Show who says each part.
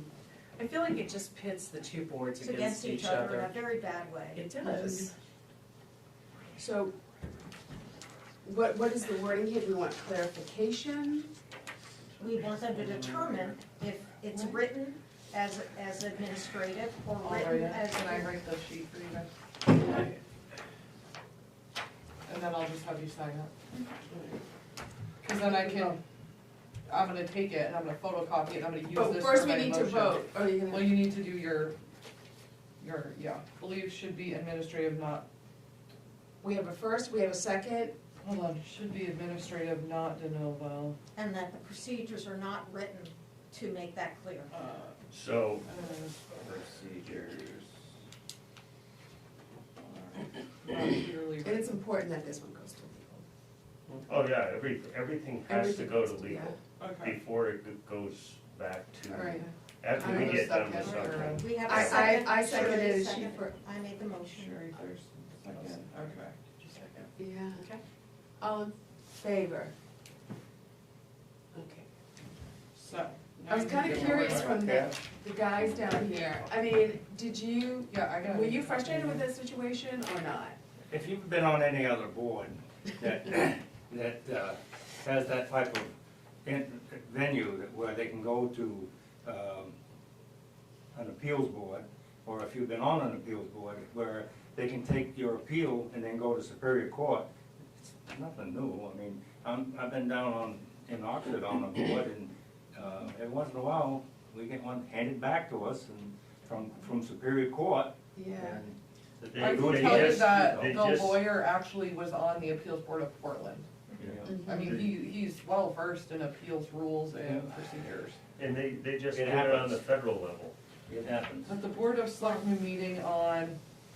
Speaker 1: I feel like it just pits the two boards
Speaker 2: It's against each other in a very bad way.
Speaker 1: It does.
Speaker 3: So what, what is the wording here? Do we want clarification?
Speaker 2: We want them to determine if it's written as, as administrative or written as.
Speaker 4: Can I write the sheet for you guys? And then I'll just have you sign it. Cause then I can, I'm gonna take it and I'm gonna photocopy it and I'm gonna use
Speaker 3: But
Speaker 4: this
Speaker 3: first
Speaker 4: for
Speaker 3: we
Speaker 4: my
Speaker 3: need to
Speaker 4: motion.
Speaker 3: vote.
Speaker 5: Oh,
Speaker 3: Are you
Speaker 4: Well,
Speaker 3: gonna,
Speaker 4: you need to do your, your, yeah, believe should be administrative, not,
Speaker 3: we have a first, we have a second.
Speaker 4: hold on, should be administrative, not de novo.
Speaker 2: And that the procedures are not written to make that clear.
Speaker 4: Uh,
Speaker 5: So,
Speaker 4: uh,
Speaker 5: procedures.
Speaker 4: not purely-
Speaker 3: And it's important that this one goes to legal.
Speaker 5: Oh, yeah, every, everything has to go to legal
Speaker 4: Okay.
Speaker 5: before it g- goes back to,
Speaker 3: All right.
Speaker 5: after we
Speaker 4: I'm
Speaker 5: get
Speaker 4: gonna
Speaker 5: done with
Speaker 4: second.
Speaker 5: something.
Speaker 2: We have a
Speaker 3: I,
Speaker 2: second.
Speaker 3: I, I seconded it, she
Speaker 2: Second.
Speaker 3: for,
Speaker 2: I made the motion.
Speaker 4: Sherry first, second, okay. Second.
Speaker 3: yeah.
Speaker 1: Okay.
Speaker 3: All in favor? Okay.
Speaker 4: So.
Speaker 3: I was
Speaker 4: now you
Speaker 3: kinda
Speaker 4: can-
Speaker 3: curious from the, the guys down here. I mean, did you,
Speaker 4: Yeah, I got it.
Speaker 3: were you frustrated with this situation or not?
Speaker 6: If you've been on any other board that, that uh, has that type of in- venue that- where they can go to um, an appeals board, or if you've been on an appeals board where they can take your appeal and then go to Superior Court, it's nothing new. I mean, I'm, I've been down on, in Oxford on a board and uh, every once in a while, we get one handed back to us and from, from Superior Court.
Speaker 3: Yeah.
Speaker 6: and
Speaker 5: They-
Speaker 4: I can
Speaker 5: they
Speaker 4: tell you
Speaker 5: just-
Speaker 4: that
Speaker 5: they
Speaker 4: the
Speaker 5: just-
Speaker 4: lawyer actually was on the appeals board of Portland.
Speaker 6: Yeah.
Speaker 4: I mean,
Speaker 5: Mm-hmm.
Speaker 4: he, he's well versed in appeals rules and procedures.
Speaker 5: And they, they just
Speaker 6: It
Speaker 5: do it on
Speaker 6: happens.
Speaker 5: the federal level.
Speaker 6: It happens.
Speaker 4: At the board of selectmen meeting on,